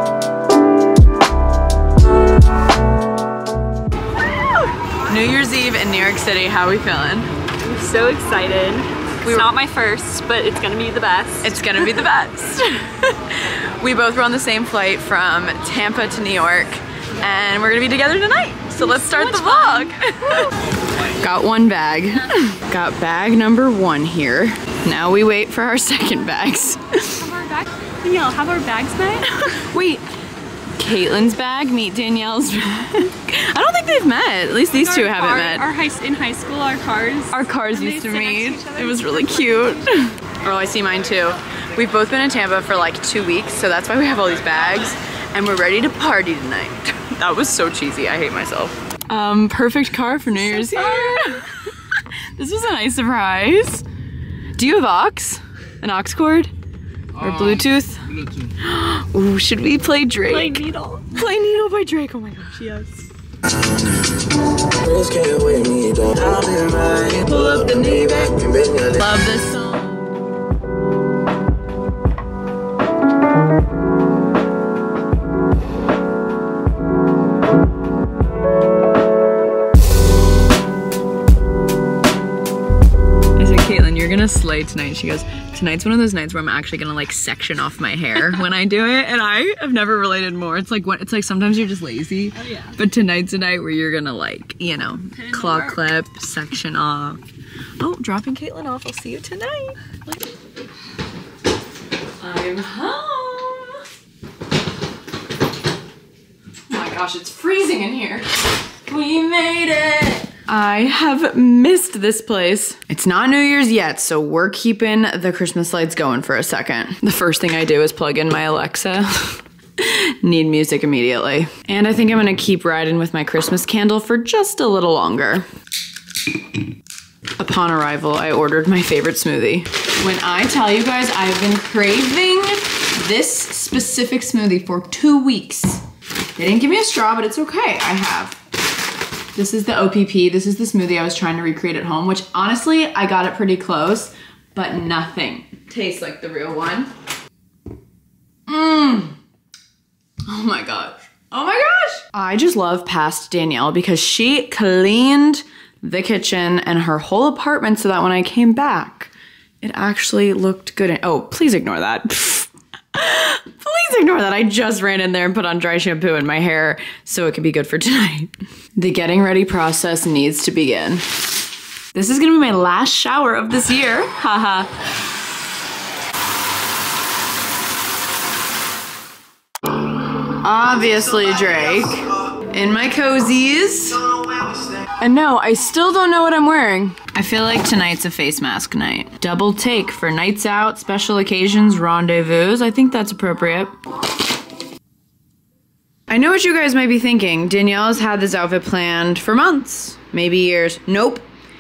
How are we feeling? I'm so excited. We it's not my first, but it's gonna be the best. It's gonna be the best. we both were on the same flight from Tampa to New York and we're gonna be together tonight. So let's start the vlog. Got one bag. Got bag number one here. Now we wait for our second bags. have our bags. Danielle, have our bags met? Wait, Caitlin's bag meet Danielle's bag. I don't think they've met. At least these Our two haven't car- met. Our high, in high school, our cars. Our cars used to sit next to meet. It was really cute. Oh, I see mine too. We've both been in Tampa for like two weeks, so that's why we have all these bags. And we're ready to party tonight. that was so cheesy. I hate myself. Um, perfect car for New Year's Eve. this was a nice surprise. Do you have aux? An aux cord? Or Bluetooth? Bluetooth. Ooh, should we play Drake? Play needle. Play Needle by Drake. Oh my gosh, yes. Just can't weigh you're gonna slay tonight. She goes, tonight's one of those nights where I'm actually gonna like section off my hair when I do it. And I have never related more. It's like what it's like sometimes you're just lazy. Oh, yeah. But tonight's a night where you're gonna like, you know, claw clip, section off. Oh, dropping Caitlin off. I'll see you tonight. I'm home. Oh my gosh, it's freezing in here. We made it. I have missed this place. It's not New Year's yet, so we're keeping the Christmas lights going for a second. The first thing I do is plug in my Alexa. Need music immediately. And I think I'm gonna keep riding with my Christmas candle for just a little longer. Upon arrival, I ordered my favorite smoothie. When I tell you guys I've been craving this specific smoothie for two weeks. They didn't give me a straw, but it's okay. I have. This is the OPP. This is the smoothie I was trying to recreate at home, which honestly, I got it pretty close, but nothing tastes like the real one. Mmm. Oh my gosh. Oh my gosh. I just love past Danielle because she cleaned the kitchen and her whole apartment so that when I came back, it actually looked good. And, oh, please ignore that. please ignore that. I just ran in there and put on dry shampoo in my hair so it could be good for tonight. The getting ready process needs to begin. This is gonna be my last shower of this year. Haha. Obviously, Drake. In my cozies. And no, I still don't know what I'm wearing. I feel like tonight's a face mask night. Double take for nights out, special occasions, rendezvous. I think that's appropriate. I know what you guys might be thinking. Danielle's had this outfit planned for months, maybe years. Nope.